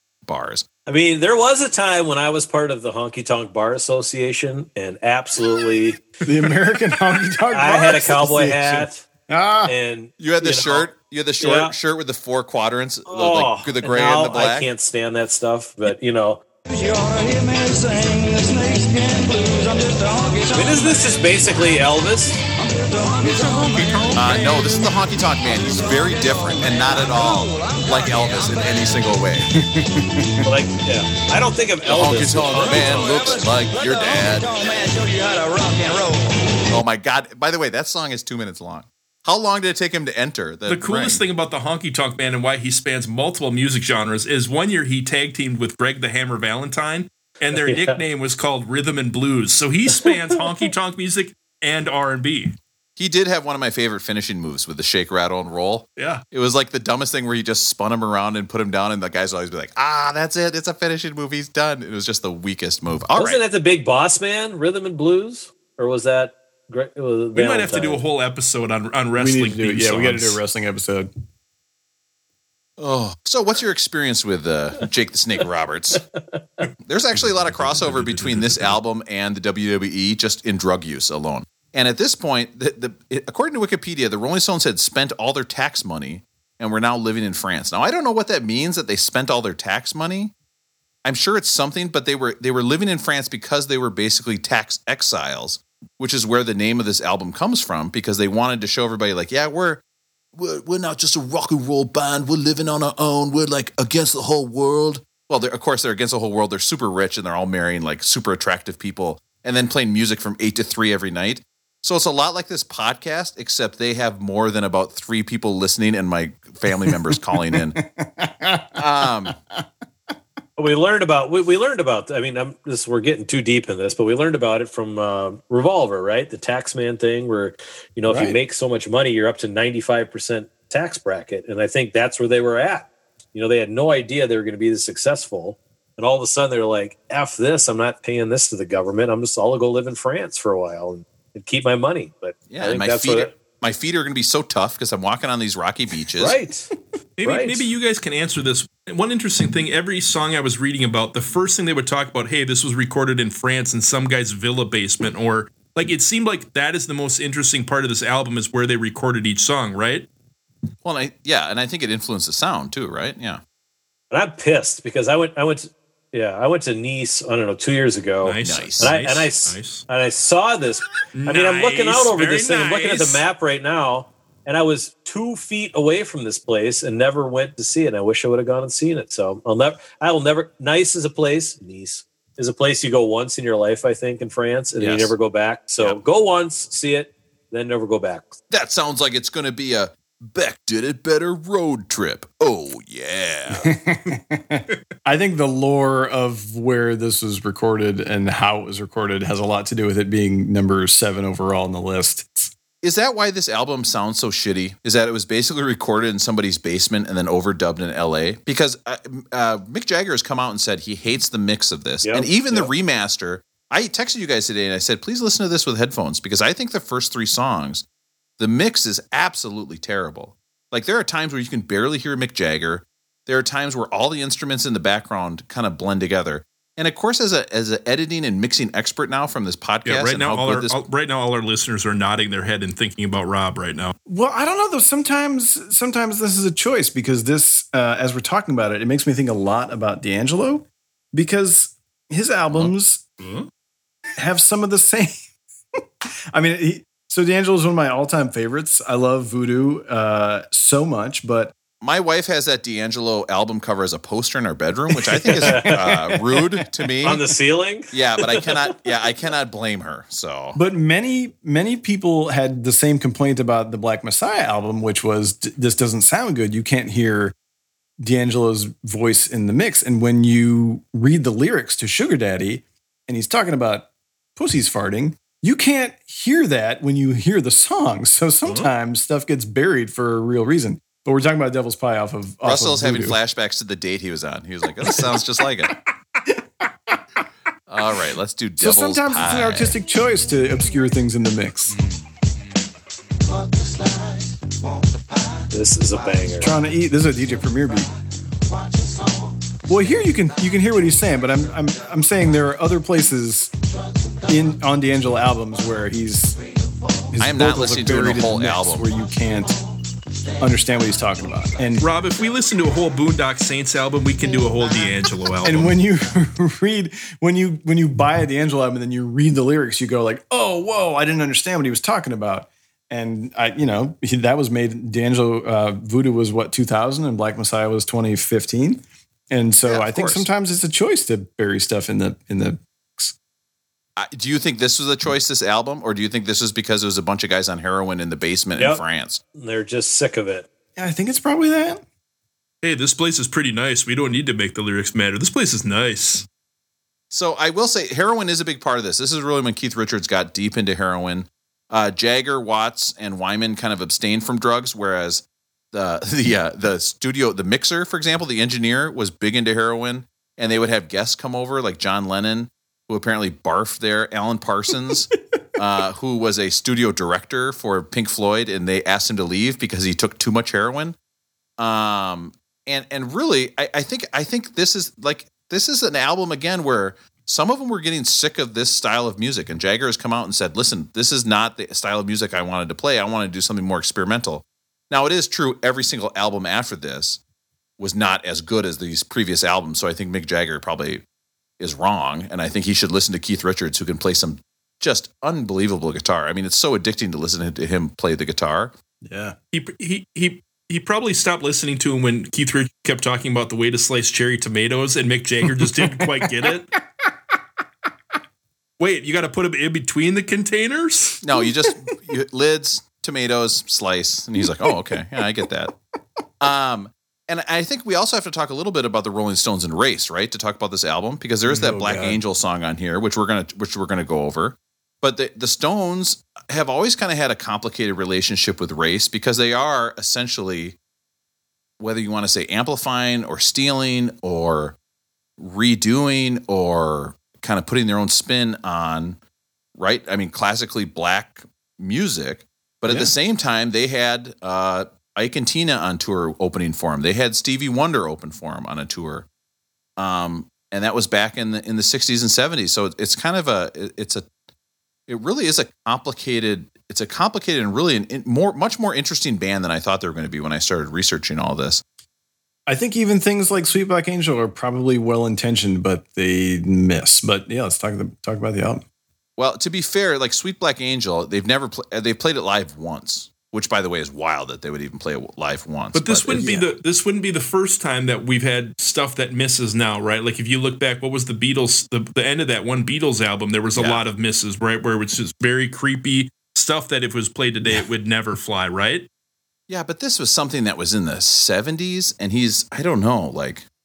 bars. I mean, there was a time when I was part of the Honky Tonk Bar Association, and absolutely, the American honky tonk. I had a cowboy hat, Ah, and You had the know, shirt, you had the short Yeah. shirt with the four quadrants, the- Oh, like the gray now and the black. I can't stand that stuff, but you know, You ought to hear me sing the snakeskin blues. I'm just a honky I mean, isn't this just basically Elvis? Uh, no, this is the honky tonk man. He's very different and not at all like Elvis in any single way. Like, yeah, I don't think of The honky tonk man looks like your dad. man show you how to rock and roll. Oh my god! By the way, that song is two minutes long. How long did it take him to enter the, the coolest ring? thing about the honky tonk man and why he spans multiple music genres is one year he tag teamed with Greg the Hammer Valentine, and their Yeah. nickname was called Rhythm and Blues. So he spans honky tonk music and R and B. He did have one of my favorite finishing moves with the shake, rattle, and roll. Yeah, It was like the dumbest thing where he just spun him around and put him down, and the guys would always be like, "Ah, that's it. It's a finishing move. He's done." It was just the weakest move. All Wasn't right. that the Big Boss Man, Rhythm and Blues, or was that? Gre- it was we might have to do a whole episode on on wrestling. need to do. theme Yeah, we got to songs. do a wrestling episode. Oh, so what's your experience with uh, Jake the Snake Roberts? There's actually a lot of crossover between this album and the WWE just in drug use alone. And at this point, the, the, according to Wikipedia, the Rolling Stones had spent all their tax money and were now living in France. Now I don't know what that means that they spent all their tax money. I'm sure it's something, but they were they were living in France because they were basically tax exiles, which is where the name of this album comes from. Because they wanted to show everybody, like, yeah, we're we're, we're not just a rock and roll band. We're living on our own. We're like against the whole world. Well, of course, they're against the whole world. They're super rich and they're all marrying like super attractive people and then playing music from eight to three every night. So it's a lot like this podcast, except they have more than about three people listening and my family members calling in. Um, We learned about we, we learned about. I mean, I'm this we're getting too deep in this, but we learned about it from uh, Revolver, right? The taxman thing, where you know if you make so much money, you're up to 95 percent tax bracket, and I think that's where they were at. You know, they had no idea they were going to be this successful, and all of a sudden they're like, "F this! I'm not paying this to the government. I'm just I'll go live in France for a while and, and keep my money." But yeah, my that's feet, what are, my feet are going to be so tough because I'm walking on these rocky beaches. right. Maybe Right. maybe you guys can answer this. One interesting thing: every song I was reading about, the first thing they would talk about, hey, this was recorded in France in some guy's villa basement, or like it seemed like that is the most interesting part of this album is where they recorded each song, right? Well, I, yeah, and I think it influenced the sound too, right? Yeah. And I'm pissed because I went I went to, yeah I went to Nice I don't know two years ago. Nice, Nice. And I, nice, and I s- nice. and I saw this. I mean, I'm looking Nice, out over very this thing. I'm looking at nice. the map right now, and I was two feet away from this place and never went to see it. And I wish I would have gone and seen it. So I'll never. I will never. Nice is a place. Nice is a place you go once in your life, I think, in France, and then Yes. you never go back. So Yep. go once, see it, then never go back. That sounds like it's going to be a Beck did it better road trip. Oh, yeah. I think the lore of where this was recorded and how it was recorded has a lot to do with it being number seven overall on the list. Is that why this album sounds so shitty? Is that it was basically recorded in somebody's basement and then overdubbed in LA? Because uh, uh, Mick Jagger has come out and said he hates the mix of this. Yep, and even yep. the remaster, I texted you guys today and I said, please listen to this with headphones because I think the first three songs, the mix is absolutely terrible. Like there are times where you can barely hear Mick Jagger. There are times where all the instruments in the background kind of blend together. And of course, as a as an editing and mixing expert now from this podcast, Yeah, right now how all our this all, right now all our listeners are nodding their head and thinking about Rob right now. Well, I don't know though. Sometimes, sometimes this is a choice because this, uh, as we're talking about it, it makes me think a lot about D'Angelo because his albums Huh? have some of the same. I mean, he, so D'Angelo is one of my all-time favorites. I love Voodoo uh, so much, but my wife has that D'Angelo album cover as a poster in our bedroom, which I think is uh, rude to me. On the ceiling? yeah, but I cannot. Yeah, I cannot blame her. So but many many people had the same complaint about the Black Messiah album, which was this doesn't sound good. You can't hear D'Angelo's voice in the mix, and when you read the lyrics to Sugar Daddy, and he's talking about pussies farting. You can't hear that when you hear the song. So mm-hmm. sometimes stuff gets buried for a real reason. But we're talking about Devil's Pie off of off Russell's of having flashbacks to the date he was on. He was like, "Oh, "This sounds just like it." All right, let's do So Devil's sometimes it's an artistic choice to obscure things in the mix. This is a banger. Trying to eat. This is a DJ Premier beat. Well, here you can you can hear what he's saying, but I'm I'm I'm saying there are other places in on D'Angelo albums where he's. His I am not vocals are listening to the buried whole album. where you can't understand what he's talking about. And Rob, if we listen to a whole Boondock Saints album, we can do a whole D'Angelo album. and when you read when you when you buy a D'Angelo album and then you read the lyrics, you go like, "Oh, whoa! I didn't understand what he was talking about." And I, you know, that was made. D'Angelo uh, Voodoo was what 2000, and Black Messiah was 2015. And so Yeah, of I think course. sometimes it's a choice to bury stuff in the in the. Do you think this was a choice, this album, or do you think this was because it was a bunch of guys on heroin in the basement in France? They're just sick of it. Yeah, I think it's probably that. hey, this place is pretty nice. We don't need to make the lyrics matter. This place is nice. So I will say heroin is a big part of this. This is really when Keith Richards got deep into heroin. Uh, Jagger, Watts, and Wyman kind of abstained from drugs, whereas the the uh, the studio, the mixer, for example, the engineer was big into heroin, and they would have guests come over like John Lennon, who apparently barfed there, Alan Parsons, uh, who was a studio director for Pink Floyd, and they asked him to leave because he took too much heroin. Um, and and really, I, I think I think this is like this is an album again where some of them were getting sick of this style of music, and Jagger has come out and said, "Listen, this is not the style of music I wanted to play. I wanted to do something more experimental." Now, it is true every single album after this was not as good as these previous albums, so I think Mick Jagger probably is wrong, and I think he should listen to Keith Richards, who can play some just unbelievable guitar. I mean, it's so addicting to listen to him play the guitar. Yeah. He he he he probably stopped listening to him when Keith Richards kept talking about the way to slice cherry tomatoes, and Mick Jagger just didn't quite get it. Wait, you got to put them in between the containers? No, you just you, lids, tomatoes, slice, and he's like, "Oh, okay, yeah, I get that." Um, and I think we also have to talk a little bit about the Rolling Stones and race, right? To talk about this album because there is that Oh, Black God. Angel song on here, which we're gonna which we're gonna go over. But the the Stones have always kind of had a complicated relationship with race because they are essentially, whether you want to say amplifying or stealing or redoing or kind of putting their own spin on right? I mean, classically black music, but at Yeah. the same time, they had uh, Ike and Tina on tour opening for them. They had Stevie Wonder open for them on a tour, um, and that was back in the in the '60s and '70s. So it's kind of a it's a it really is a complicated it's a complicated and really an more much more interesting band than I thought they were going to be when I started researching all this. I think even things like Sweet Black Angel are probably well intentioned, but they miss. But yeah, let's talk the talk about the album. Well, to be fair, like Sweet Black Angel, they've never pl- uh, they played it live once, which by the way is wild that they would even play it live once. But this wouldn't be it's- the this wouldn't be the first time that we've had stuff that misses now, right? Like if you look back, what was the Beatles the, the end of that one Beatles album? There was a Yeah. lot of misses, right? Where it was just very creepy stuff that if it was played today, it would never fly, right? Yeah, but this was something that was in the 70s, and he's, I don't know, like